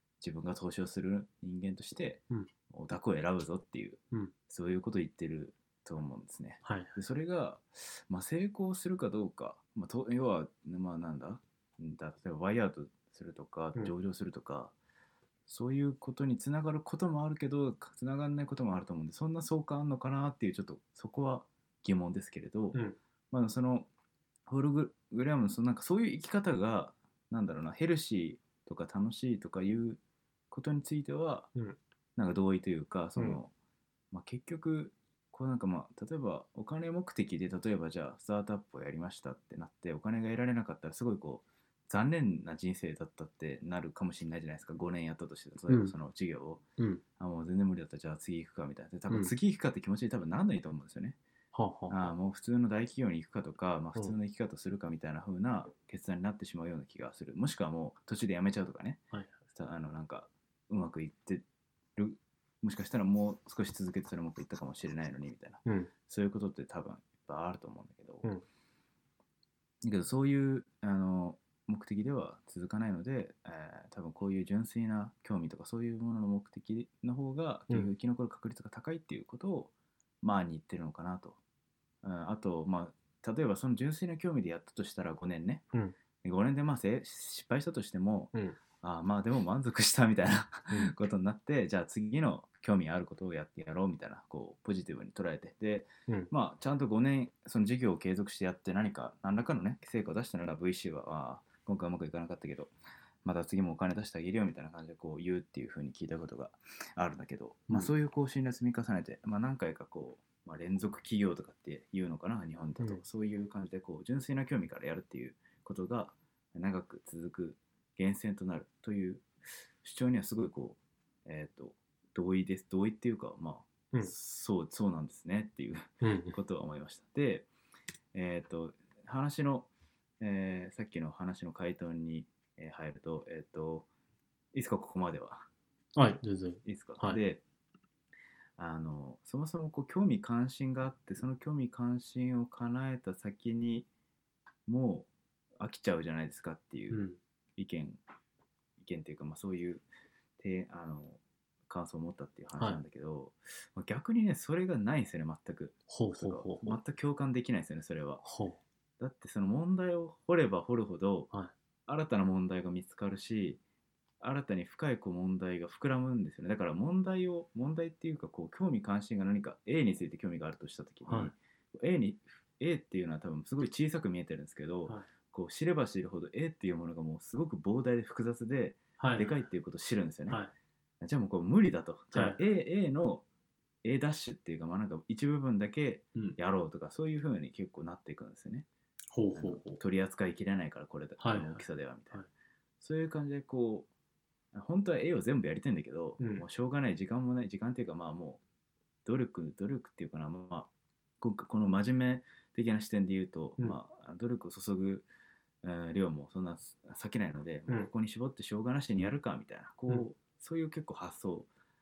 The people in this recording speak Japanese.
自分が投資をする人間として、うんオタクを選ぶぞっていう、うんそういうことを言ってると思うんですね。はいでそれが、まあ、成功するかどうか、まあ、と要は、まあ、なんだうんだ例えばワイヤードするとかうん上場するとか、そういうことにつながることもあるけどつながらないこともあると思うんでそんな相関あんのかなっていうちょっとそこは疑問ですけれど、うんまあ、そのホールググレアムのそのなんかそういう生き方がなんだろうなヘルシーとか楽しいとかいうことについては、うんなんか同意というかその、うんまあ、結局こうなんかまあ例えばお金目的で例えばじゃあスタートアップをやりましたってなってお金が得られなかったらすごいこう残念な人生だったってなるかもしれないじゃないですか5年やったとして例えうばんその授業を、うんあもう全然無理だったじゃあ次行くかみたいなで多うん分次行くかって気持ちに多分なんないと思うんですよね、はあはあああもう普通の大企業に行くかとか、まあ、うん普通の生き方するかみたいな風な決断になってしまうような気がするもしくはもう途中で辞めちゃうとかね、はいさあのなんかうまくいってるもしかしたらもう少し続けてたらうまくいったかもしれないのにみたいなうんそういうことって多分いっぱいあると思うんだけど、うんだけどそういうあの目的では続かないので、えー多分こういう純粋な興味とかそういうものの目的の方がうん結局生き残る確率が高いっていうことをまあに言ってるのかなと、うんあとまあ例えばその純粋な興味でやったとしたら5年ね、うん5年でまあせ失敗したとしても、うんあーまあでも満足したみたいなうん ことになってじゃあ次の興味あることをやってやろうみたいなこうポジティブに捉えてで、うんまあちゃんと5年その事業を継続してやって何か何らかのね成果を出したなら VC はあー今回うまくいかなかったけどまた次もお金出してあげるよみたいな感じでこう言うっていうふうに聞いたことがあるんだけど、まあ、うんそういうこう信頼積み重ねて、まあ、何回かこう、まあ、連続企業とかっていうのかな日本だと、うんそういう感じでこう純粋な興味からやるっていうことが長く続く源泉となるという主張にはすごいこう、えー、と同意です同意っていうかまあ、うんそうそうなんですねっていううんことは思いました。で、えっと話の、えーさっきの話の回答にえー入ると,、えっといつかここまでははい、全然。いいですか、はい。であのそもそもこう興味関心があってその興味関心を叶えた先にもう飽きちゃうじゃないですかっていううん意見意見というか、まあ、そういうてあの感想を持ったっていう話なんだけど、まあ逆にねそれがないんですよね全くほうほうほうほ全う。く共感できないんですよねそれはほう。だってその問題を掘れば掘るほど、はい新たな問題が見つかるし新たに深いこう問題が膨らむんですよねだから問題を問題っていうかこう興味関心が何か A について興味があるとした時に、は A, に A っていうのは多分すごい小さく見えてるんですけど、はいこう知れば知るほど A っていうものがもうすごく膨大で複雑で、はい。でかいっていうことを知るんですよね、はい。じゃあもうこれ無理だとじゃはあい A,、A の A ダッシュっていうかまあなんか一部分だけうん。やろうとかそういうふうに結構なっていくんですよねほうあほのうほう。取り扱いきれないからこれだ、はいはいこの大きさではみたいな、はいそういう感じでこう本当は絵を全部やりたいんだけど、うんもうしょうがない時間もない時間っていうかまあもう努力努力っていうかなまあ今回この真面目的な視点で言うと、うんまあ、努力を注ぐ、えー量もそんな避けないので、うんもうここに絞ってしょうがなしにやるかみたいなこう、うんそういう結構発想